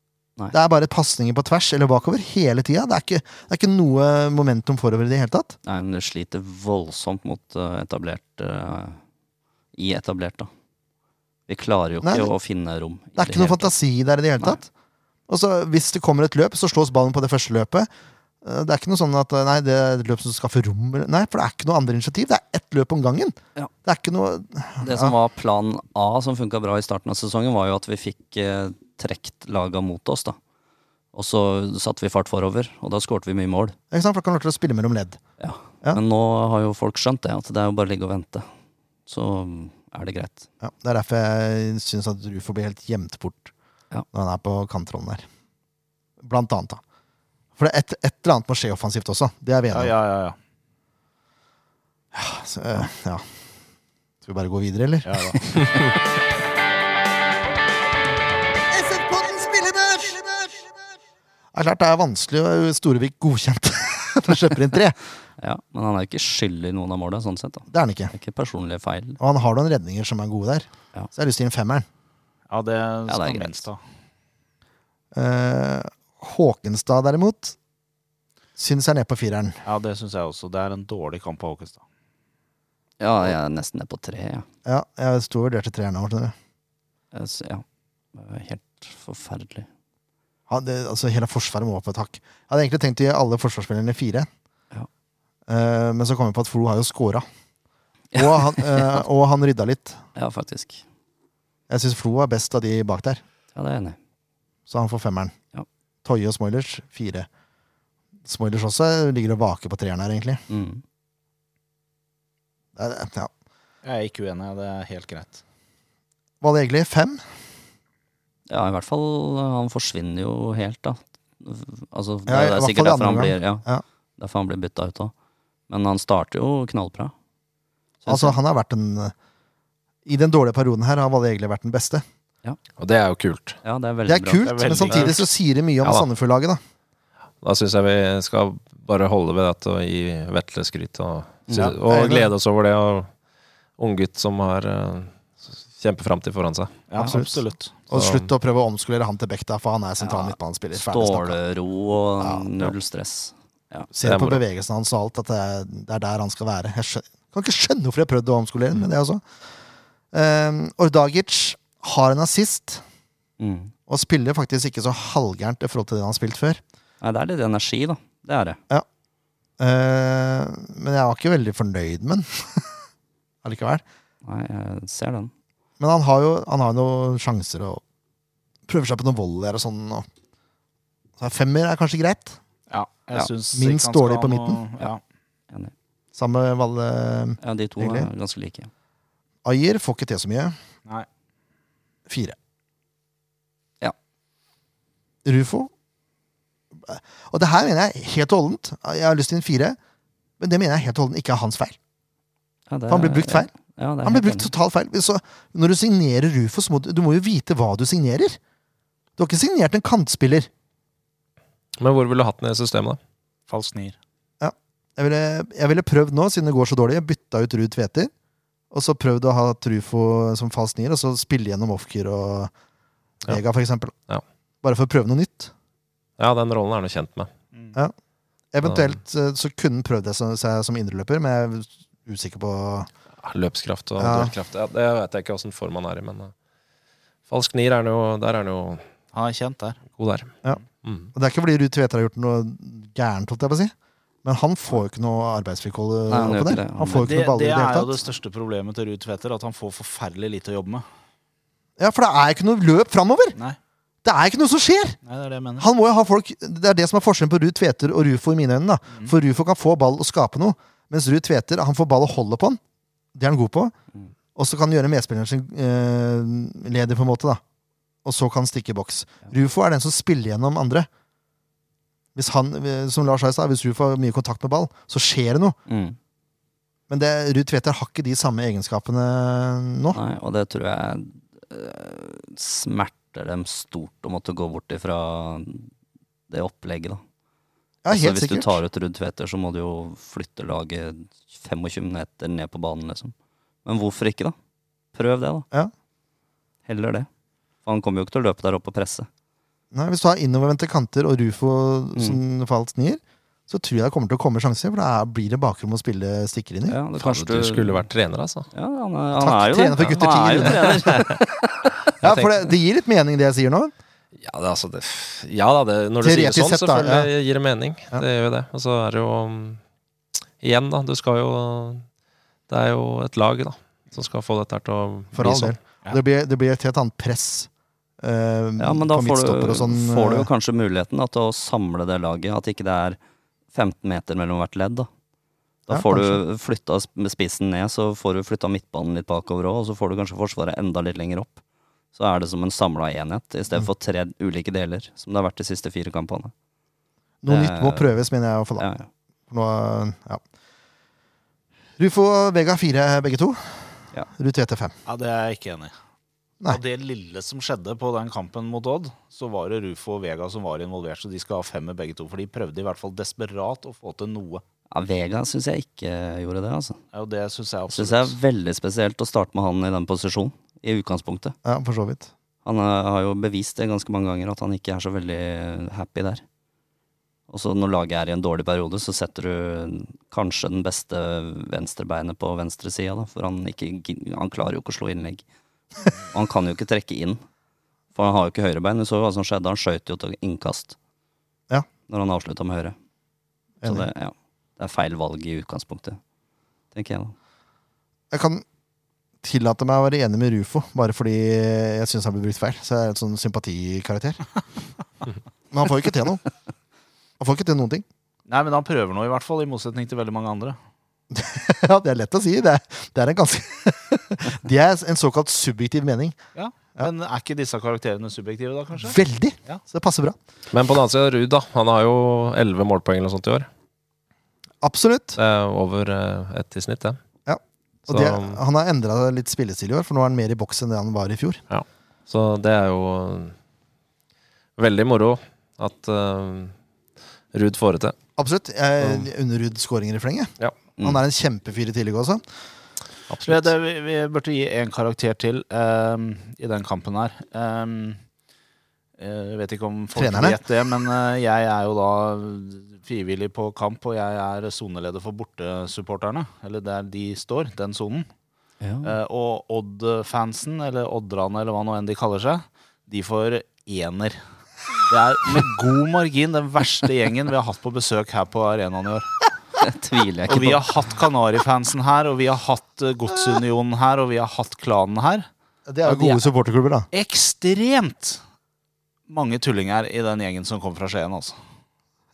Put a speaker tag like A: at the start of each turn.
A: Nei.
B: Det er bare pasninger på tvers eller bakover hele tida. Det, er ikke- det er ikke noe momentum forover i det hele tatt.
A: Nei, men det sliter voldsomt mot eh, etablert eh, I etablert, da. Vi klarer jo
B: Nei,
A: ikke
B: det-
A: å finne rom. i
B: Det er ikke noe
A: hele tatt.
B: fantasi der i det hele
A: Nei.
B: tatt. Og så Hvis det kommer et løp, så slås ballen på det første løpet. Eh, Det er ikke noe sånn at eh, nei, det er et løp som skaffer rom eller- Nei, for det er ikke noe andre initiativ. Det er ett løp om gangen.
A: Ja.
B: Det er ikke noe
A: Det som var plan A, som funka bra i starten av sesongen, var jo at vi fikk eh, trekt laga mot oss, da. Og så satte vi fart forover, og da skårte vi mye mål.
B: ikke sant? For kan klare å spille mellom ledd.
A: Ja.
B: Ja.
A: Men nå har jo folk skjønt det, at det er jo bare å ligge og vente. Så mm, er det greit.
B: Ja, Det er derfor jeg syns at Rufo blir helt gjemt bort
A: Ja.
B: når han er på kantrollen der. Blant annet, da. For det er et, et eller annet må skje offensivt også. Det er vi enige
C: Ja,
B: om.
C: ja, ja, ja.
B: Så, eh, ja. Skal vi bare gå videre, eller?
C: ja da.
D: SF-podden spillebørs!
B: Det er klart det er vanskelig å Storevik godkjent når han slipper inn tre.
A: Ja, Men han er jo ikke skyldig i noen av måla, sånn sett. da.
B: Det er han ikke.
A: Det er ikke personlige feil.
B: Og han har noen redninger som er gode der.
A: Ja.
B: Så jeg har lyst til å gi en femmeren.
C: ja det skal
A: greit.
C: minst, da.
B: Eh, Håkenstad, derimot, syns jeg er nede på fireren.
C: Ja, det syns jeg også. Det er en dårlig kamp av Håkestad.
A: Ja, jeg er nesten ned på tre, jeg.
B: Ja, jeg sto og vurderte treeren nå, skjønner du.
A: Jeg s- Eh, Ja. Det er Helt forferdelig.
B: Han, det, altså, hele forsvaret må opp et hakk. Jeg hadde egentlig tenkt å gi alle forsvarsspillerne fire,
A: Ja.
B: Eh, men så kom jeg på at Flo har jo scora. Og, han, eh, og han rydda litt.
A: Ja, faktisk.
B: Jeg syns Flo er best av de bak der,
A: Ja, det er jeg enig i.
B: så han får femmeren.
A: Ja.
B: Toye og Smoilers, fire. Smoilers også ligger og vaker på treeren her, egentlig.
A: Mm.
B: Det er- Ja.
C: Jeg er ikke uenig, det er helt greit.
B: Valle Egli, fem.
A: Ja, i hvert fall eh, Han forsvinner jo helt, da. Altså, det,
B: Ja, i hvert
A: det er
B: fall
A: sikkert
B: i
A: derfor han,
B: andre
A: blir, ja,
B: Ja.
A: derfor han blir bytta ut òg. Men han starter jo knallbra. Synes
B: Altså,
A: jeg.
B: han har vært en I den dårlige perioden her har Valle Egli vært den beste.
E: Og det er jo kult.
A: ja, det er veldig
B: Det er kult,
C: Det er veldig
B: men samtidig så sier det mye om
E: Ja da.
B: Sandefjord-laget, da.
E: Da syns jeg vi skal bare holde ved dette og gi Vetle skryt. Og, sy-
B: Ja, jeg er
E: og
B: enig.
E: glede oss over det. Og unggutt som har eh, kjempeframtid foran seg.
C: Ja,
B: Absolutt.
C: absolutt.
B: Og
E: Så-
B: slutt å prøve å omskolere han til Bekta, for han er sentral
A: Ja.
B: midtbanespiller. Ferdig snakka.
A: Stålero og
B: Ja.
A: null stress.
B: Ser
E: Det er
B: på
E: moro.
B: bevegelsen hans og alt at det er, det er der han skal være. Jeg skjønner, kan ikke skjønne hvorfor jeg har prøvd å omskolere ham, men det også. Um, Ordagic har en assist,
A: Mm.
B: og spiller faktisk ikke så halvgærent i forhold til det han har spilt før.
A: Nei, det er litt energi, da. Det er det.
B: Eh, men jeg var ikke veldig fornøyd med han allikevel.
A: Nei, jeg ser den.
B: Men han har jo han har noen sjanser og prøver seg på noen volleyer og sånn. Og. Så en femmer er kanskje greit.
C: Ja, jeg
A: Ja.
C: synes
B: Minst
C: ikke han skal
B: dårlig på
C: ha noe-
B: midten.
C: Ja.
A: Enig.
B: Samme Valle
A: Ja, de to
B: Egentlig.
A: er ganske like.
B: Ayer får ikke til så mye.
C: Nei.
B: Fire.
A: Ja.
B: Rufo. Og det her mener jeg helt og holdent. Jeg har lyst til en fire, men det mener jeg helt og holdent ikke er hans feil.
A: Ja, det,
B: For han blir brukt feil.
A: Ja, det er
B: Han blir
A: helt
B: brukt
A: enig.
B: totalt feil. Så når du signerer Rufo, så må du, du må jo vite hva du signerer. Du har ikke signert en kantspiller.
E: Men hvor ville du hatt den i systemet, da?
C: Falsk nier.
B: Jeg ville, jeg ville prøvd nå, siden det går så dårlig. Jeg bytta ut Ruud Tveter. Og så prøvd å ha Trufo som falsk nier, og så spille gjennom Ofker og
E: Ja.
B: Vega, for eksempel.
E: Ja.
B: Bare for å prøve noe nytt.
E: Ja, den rollen er han jo kjent med.
B: Eventuelt eh, så kunne han prøvd det som, seg som indreløper, men jeg er usikker på
E: Ja, Løpskraft og
B: Ja.
E: duellkraft. Ja, det vet jeg ikke åssen form han er i, men eh, falsk nier er han jo Der er han jo
C: Han er kjent der.
E: god der.
B: Ja.
E: Mm.
B: Og Det er ikke fordi Ruud Tveter har gjort noe gærent, holdt jeg på å si. Men han får jo ikke noe arbeidsvilkår eh,
A: Nei, han gjør
B: oppå
A: ikke
B: der.
A: det.
B: Han får jo ikke
C: Det,
B: noe baller i det
C: det er jo
B: hele
C: det
B: tatt.
C: største problemet til Ruud Tveter, at han får forferdelig lite å jobbe med.
B: Ja, For det er ikke noe løp framover!
C: Nei,
B: Det er ikke noe som skjer!
C: nei det er det jeg mener.
B: Han må jo ha folk Det er det som er forskjellen på Ruud Tveter og Rufo i mine øyne.
A: Mm.
B: da For Rufo kan få ball og skape noe, mens Ruud Tveter han får ball og holder på den. Det er han god på.
A: Mm.
B: Og så kan han gjøre medspilleren sin eh, ledig, på en måte. da Og så kan han stikke i boks. Rufo er den som spiller gjennom andre. Hvis han, eh, som Lars sa i stad, hvis Rufo har mye kontakt med ball, så skjer det noe.
A: Mm.
B: Men det, Ruud Tveter har ikke de samme egenskapene nå.
A: Nei, og det tror jeg eh, smerter dem stort å måtte gå bort ifra det opplegget, da.
B: Ja,
A: altså,
B: helt
A: hvis
B: sikkert.
A: du tar ut Ruud Tveter, så må du jo flytte laget 25 meter ned på banen, liksom. Men hvorfor ikke, da? Prøv det, da.
B: Ja.
A: Heller det. For han kommer jo ikke til å løpe der oppe og presse.
B: Nei, hvis du har innovervendte kanter og Rufo
A: Mm.
B: som falsk nier, så tror jeg det kommer til å komme sjanser, for da er- blir det bakrom å spille stikker inn i.
A: Ja, det
E: Kanskje du skulle vært trener, altså.
A: Ja, han er, han
B: Takk,
A: er jo
B: trener for gutter
A: Han er jo trener.
B: Ja, for det, det gir litt mening, det jeg sier nå.
E: Ja, det, er altså, det, ja da, det, når du sier det
B: Teoretisk
E: sånn,
B: sett, da,
E: selvfølgelig gir det mening.
B: Ja.
E: Det gjør jo det. Og så er det jo mm, Igjen, da. Du skal jo Det er jo et lag, da, som skal få dette her til å
B: For
E: bli
B: all
E: sånn.
B: del. Det blir, det blir et helt annet press eh,
A: Ja, men da
B: på
A: får
B: midtstopper
A: du,
B: og sånn.
A: får du jo
B: eh,
A: kanskje muligheten da, til å samle det laget. At ikke det er 15 meter mellom hvert ledd. Da, da
B: Ja,
A: får du flytta sp- spissen ned, så får du flytta midtbanen litt bakover òg, og så får du kanskje Forsvaret enda litt lenger opp. Så er det som en samla enhet, i
B: Mm.
A: stedet for tre ulike deler, som det har vært de siste fire kampene.
B: Noe nytt må
A: eh,
B: prøves, mener jeg. i hvert fall, da.
A: Ja, ja.
B: Nå, ja. Rufo og Vega fire, begge to.
A: Ja.
B: Ruud Tete fem.
C: Ja, det er jeg ikke enig i.
B: Nei.
C: Og det lille som skjedde på den kampen mot Odd, så var det Rufo og Vega som var involvert, så de skal ha femmer begge to. For de prøvde i hvert fall desperat å få til noe.
A: ja Vega syns jeg ikke gjorde det, altså.
C: Ja, og det syns jeg
A: Syns jeg er
C: absolutt.
A: veldig spesielt å starte med han i den posisjonen, i utgangspunktet.
B: Ja, for så vidt.
A: Han er, har jo bevist det ganske mange ganger at han ikke er så veldig eh, happy der. Og så når laget er i en dårlig periode, så setter du kanskje den beste venstrebeinet på venstre sida, da, for han, ikke, gi- han klarer jo ikke å slå innlegg. Og han kan jo ikke trekke inn, for han har jo ikke høyrebein. Du så jo hva som skjedde, han skøyt jo til innkast
B: Ja.
A: når han avslutta med høyre. Så
B: Enig.
A: det, ja, det er feil valg i utgangspunktet, tenker jeg da.
B: Jeg kan tillate meg å være enig med Rufo, bare fordi jeg syns han blir brukt feil. Så jeg er en sånn sympatikarakter. Men han får jo ikke til noe. Han får ikke til noen ting.
C: Nei, men han prøver noe, i hvert fall, i motsetning til veldig mange andre.
B: Ja, Det er lett å si. Det er, det er en ganske Det er en såkalt subjektiv mening.
C: Ja, Men er ikke disse karakterene subjektive, da, kanskje?
B: Veldig!
C: Ja.
B: Så det passer bra.
E: Men på den annen side, Ruud, da. Han har jo 11 målpoeng eller noe sånt i år.
B: Absolutt.
E: Det er over eh, ett i snitt, det.
B: Ja.
E: Så- mm,
B: Og det, han har endra litt spillestil i år, for nå er han mer i boks enn det han var i fjor.
E: Så det er jo mm, veldig moro at uh, Ruud får det til.
B: Absolutt. Jeg unner Ruud skåringer i flenge.
E: Ja.
B: Han er en kjempefyr i tillegg også.
C: Vi, det, vi, vi burde gi en karakter til ehm, i den kampen her. Ehm, eh, jeg vet ikke om folk
B: Trenerne?
C: vet det, men eh, jeg er jo da frivillig på kamp, og jeg er soneleder for bortesupporterne. Eller der de står, den sonen. Eh, og Odd-fansen, eller Odderne, eller hva nå enn de kaller seg, de får ener. Det er med god margin den verste gjengen vi har hatt på besøk her på arenaen i år.
A: Det tviler jeg
C: Og vi
A: ikke på.
C: har hatt Kanarifansen her, og vi har hatt eh, Godsunionen her, og vi har hatt Klanen her.
B: Det er
C: Ja,
B: jo
C: de er-
B: gode supporterklubber, da.
C: Ekstremt mange tullinger i den gjengen som kom fra Skien, altså.